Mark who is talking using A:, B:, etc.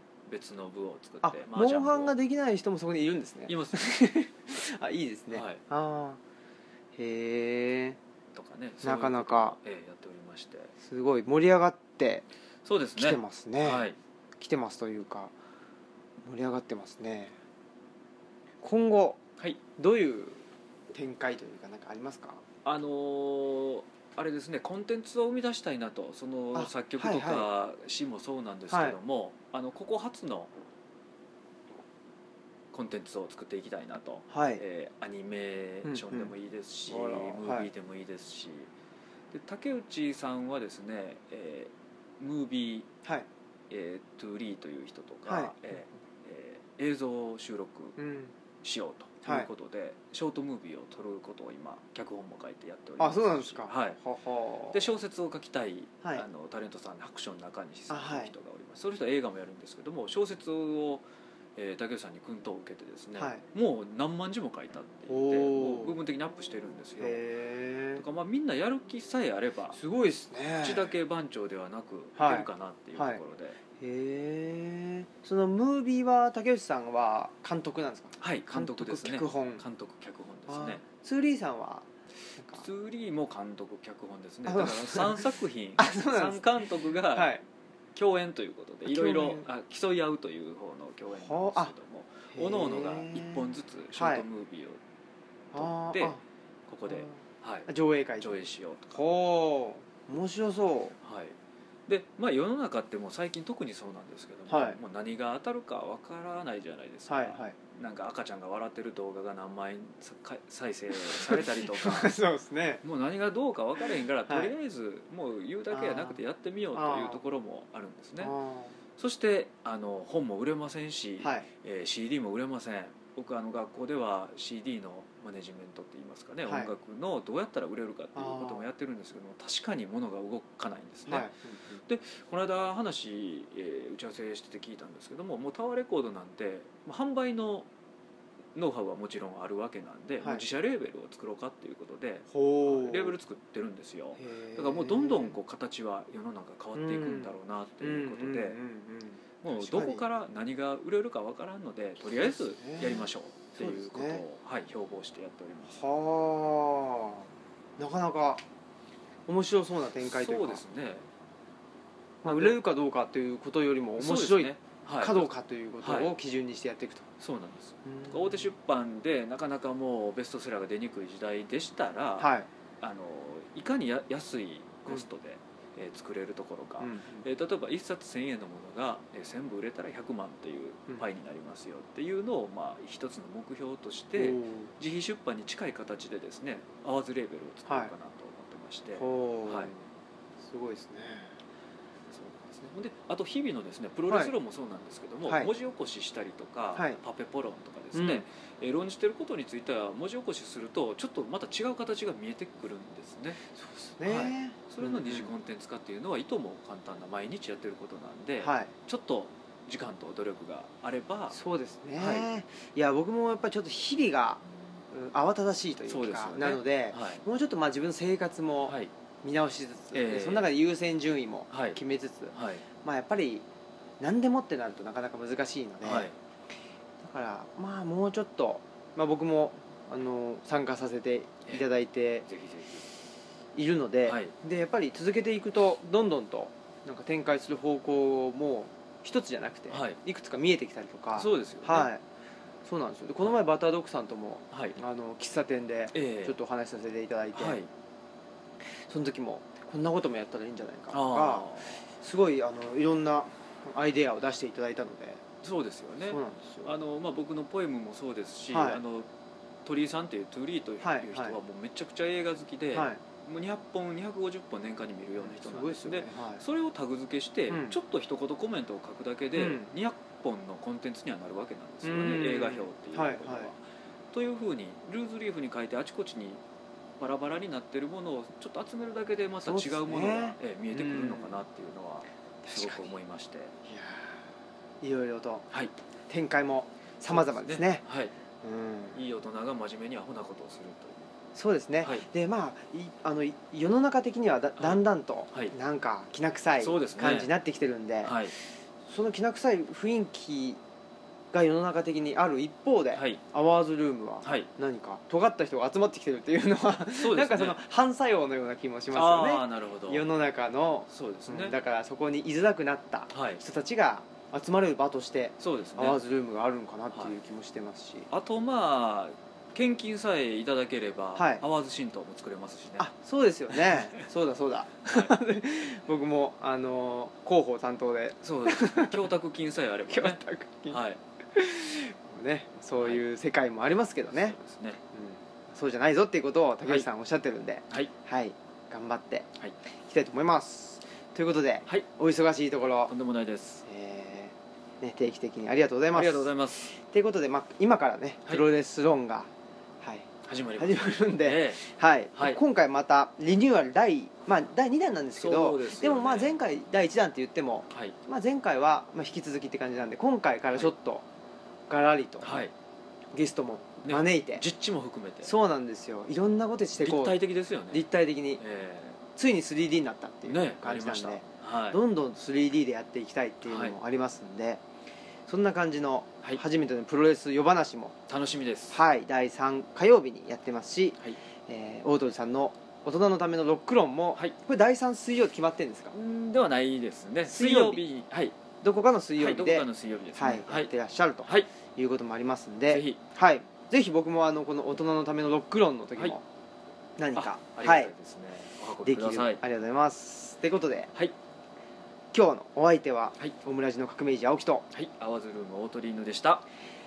A: 別の部を作
B: あ
A: って、
B: モンハンが
A: で
B: できない人もそこにいるんですね
A: います
B: あいいです ね、
A: はい
B: ああへえ
A: とかね
B: なかな
A: か、
B: か
A: そういうええやっておりまして
B: すごい盛り上がって
A: そうですね
B: きてますね
A: はい
B: 来てますというか盛り上がってますね今後
A: はい
B: どういう展開というかなんかありますか
A: あのーあれですねコンテンツを生み出したいなとその
B: あ
A: 作曲と
B: はい
A: か詩もそうなんですけども、あのここ初のコンテンツを作っていきたいなと、
B: はい
A: えーアニメーションでもいいですし、
B: うんうんあら
A: ムービーでもいいですし、で竹内さんはですね、えームービー、
B: はい
A: えートゥーリーという人とか、
B: はい
A: えーえー映像収録
B: うん
A: しようということで、ショートムービーを撮ることを今脚本も書いてやっておりま
B: あ
A: す
B: そうなんですか
A: はい
B: はは
A: で小説を書きたい、
B: はい
A: あのタレントさんで白書の中西さん
B: あ
A: という
B: はい
A: 人がおります、その人は映画もやるんですけども小説を、えー竹内さんに薫陶を受けてですね、
B: はい
A: もう何万字も書いたって言って
B: おー
A: もう部分的にアップしてるんですよ
B: へ
A: と
B: え
A: か、まあ、みんなやる気さえあれば
B: すごいですね
A: 口だけ番長ではなくい
B: はい
A: けるかなっていうところで、はい
B: へえそのムービーは竹内さんは監督なんですか
A: 監督ですね
B: 脚本
A: 監督脚本
B: あ
A: ですね
B: ツーリーさんはなんか
A: ツーリーも監督脚本ですねだ
B: あ
A: から3作品
B: あ そうなんで
A: 3監督が、
B: はい
A: 共演ということで
B: あ
A: いろいろ
B: 共演
A: あ競い合うという方の共演なん
B: は
A: で
B: あ
A: すけどもおのおのが1本ずつショートムービーを
B: 撮
A: でここで、はい、
B: 上映会
A: 上映しようとか、
B: ほう面白そ
A: はい、で、まあ、世の中ってもう最近特にそうなんですけども,、
B: はい
A: もう何が当たるかわからないじゃないです
B: う
A: か、
B: はいはい
A: なんか赤ちゃんが笑ってる動画が何万円さか再生されたり とか
B: そうですね
A: もう何がどうか分からへんからと
B: はい
A: りあえずもう言うだけじゃなくてやってみようというところもあるんですね
B: あ
A: そしてあの本も売れませんし、
B: ーはい
A: えー CD も売れません僕あの学校では CD のマネジメントって言いますかね、
B: はい
A: 音楽のどうやったら売れるかっていうこともやってるんですけども確かに物が動かないんですね、
B: はい
A: この間話、えー打ち合わせしてて聞いたんですけどももうタワーレコードなんてまあ販売のノウハウはもちろんあるわけなんで、
B: い
A: もう自社レーベルを作ろうかっていうことで
B: ほう
A: レーベル作ってるんですよ
B: へー
A: だからもうどんどんこう形は世の中変わっていくんだろうなっていうことで、
B: うんうんうんうん
A: もうどこから何が売れるかわからんのでとりあえずやりましょうっていうことを、
B: そうです
A: はい、標榜してやっております
B: はあなかなか面白そうな展開というか
A: そうですね
B: まあ、売れるかどうかということよりも面白
A: そうです
B: い
A: ねはい、
B: かどうかということ
A: は
B: を基準にしてやっていくと、
A: そうなんです
B: うん
A: 大手出版でなかなかもうベストセラーが出にくい時代でしたら、
B: はい、
A: あのいかにや安いコストで、えー作れるところか、
B: うん
A: えー例えば1冊1,000円のものが、えー、全部売れたら100万っていう
B: うん
A: パイになりますよっていうのを、まあ、一つの目標として、自費出版に近い形でですねアワーズレーベルを作ろうかなと思ってまして、
B: おーほう、
A: はい
B: すごいですね
A: そうなんですねほんであと日々のですねプロレス論もそうなんですけども、
B: はい
A: 文字起こししたりとか、
B: はい
A: パペポ論とかですね、えー論じてることについては文字起こしするとちょっとまた違う形が見えてくるんですね
B: そうですね、
A: はいそれの二次
B: うん
A: コンテンツ化っていうのはいとも簡単な毎日やってることなんで、
B: はい、
A: ちょっと時間と努力があれば
B: そうですね、、
A: はい
B: や僕もやっぱりちょっと日々が、うん慌ただしいとい
A: そう
B: う
A: です
B: か
A: よね
B: なので、
A: はい、
B: もうちょっとまあ自分の生活も
A: はい
B: 見直しつつ、
A: ええ
B: でその中で優先順位も
A: はい
B: 決めつつ、
A: はい
B: まあやっぱり何でもってなるとなかなか難しいので、
A: はい
B: だからまあもうちょっと、まあ、僕もあの参加させていただいて
A: ぜひぜ
B: いるので,、
A: はい
B: でやっぱり続けていくとどんどんとなんか展開する方向も一つじゃなくて、、
A: はい
B: くつか見えてきたりとか
A: ひそうですよね
B: はい、そうなんですよでこの前バタードッグさんとも
A: はい
B: あの喫茶店で
A: ええ
B: ちょっとお話しさせていただいて、
A: はい
B: その時もこんなこともやったらいいんじゃないかと
A: あ
B: か
A: あ
B: すごいあのいろんなアイデアを出していただいたので、
A: そうですよね
B: そうなんですよ
A: あの、まあ、僕のポエムもそうですし、
B: はい
A: あの鳥居さんっていうトゥーリーという人
B: はい
A: は
B: はい
A: もうめちゃくちゃ映画好きで、
B: はい
A: もう200本250本年間に見るような人なんです
B: ごい
A: で
B: ですよね、はい
A: それをタグ付けして、
B: うん
A: ちょっと一言コメントを書くだけで、
B: うん
A: 200本のコンテンツにはなるわけなんですよね、
B: うん
A: 映画表っていうのは。
B: はいはい
A: というふうにルーズリーフに書いてあちこちにバラバラになってるものをちょっと集めるだけでまた
B: そうで
A: 違
B: すね
A: うものが、ええ見えてくるのかなっていうのはすご
B: 確
A: く
B: かに
A: 思いまして。
B: いやーいろいろと
A: はい、
B: 展開も様々ですね
A: はい、
B: うん
A: いい大人が真面目にアホなことをすると
B: そうですね、
A: はい
B: でまあいあのい世の中的にはだ
A: い
B: だんだんと、
A: はい
B: なんかきな臭い
A: そうですね
B: 感じになってきてるんでそ
A: はい
B: のきな臭い雰囲気が世の中的にある一方で、
A: はい
B: アワーズルームは
A: はい
B: 何か尖った人が集まってきてるっていうのは
A: そうで
B: なん
A: すね
B: かその反作用のような気もします
A: ああ
B: よ
A: ーなるほど
B: ね世の中の、
A: そうですね
B: うんだからそこに居づらくなった
A: はい
B: 人たちが集まれる場として
A: そうです
B: アワー
A: ね
B: ズルームがあるのかなっていう気もしてますし、
A: あとまあ献金さえいただければ、
B: はい
A: アワーズ神道も作れますしね
B: あそうですよねそうだそうだ、 僕もあの広報担当で
A: そうですね 供託金さえあれば
B: 教
A: ね
B: 託金
A: はい
B: ねそういう世界もありますけどね、
A: そうですね
B: うん、そうじゃないぞっていうことを竹内さんおっしゃってるんで
A: はい
B: はい、頑張って
A: はい
B: いきたいと思いますということで、
A: はい
B: お忙しいところ
A: と、んでもないです
B: えーね、定期的にありがとうございます
A: ありがとうござ
B: い
A: います
B: ますということで、まあ、今からね
A: は
B: プ
A: い
B: ロレス論が、はい
A: 始まります
B: 始まるんで、
A: ええ
B: はい、
A: はい
B: 今回またリニューアル第,、まあ、第2弾なんですけ
A: そ
B: ど
A: うですよね
B: もまあ前回第1弾って言っても、
A: はい
B: まあ、前回はまあ引き続きって感じなんで今回からちょっとがらりと
A: はい
B: ゲストも招いて、
A: 実地も含めて
B: そうなんですよいろんなことしていこ
A: 立
B: う
A: 体的ですよね
B: 立体的に
A: え
B: ついに 3D になったって
A: え
B: いう
A: ねあ
B: 感
A: り
B: じな
A: ま
B: ん
A: し
B: で、
A: たはい
B: どんどん 3D でやっていきたいっていうのもありますんで、そんな感じの
A: はい
B: 初めてのプロレス夜話も、
A: 楽しみです
B: はい、第3火曜日にやってますし、
A: はい
B: えー大鳥さんの「大人のためのロック論も」
A: はい
B: これ第3水曜日決まってるんですか
A: うんではないですね
B: 水
A: 水
B: 曜
A: 曜
B: 日
A: 日はい
B: どこかの水曜
A: はい
B: 日
A: どこ
B: で、
A: か
B: はい
A: の水曜日ですねは
B: やっ
A: い
B: てらっしゃると
A: はい
B: いうこともありますんで、
A: ぜひ
B: はい、ぜひ僕もあのこの「大人のためのロック論」の時
A: はい
B: も何
A: あ
B: か、はい
A: ありがたいですねお運
B: で
A: び
B: き
A: く
B: るあ
A: だ
B: り
A: さ
B: が
A: い
B: とうございますということで
A: はい
B: 今日のお相手は、
A: はい
B: オムラジの革命児青木と
A: はい、アワズルームオートリーヌでした。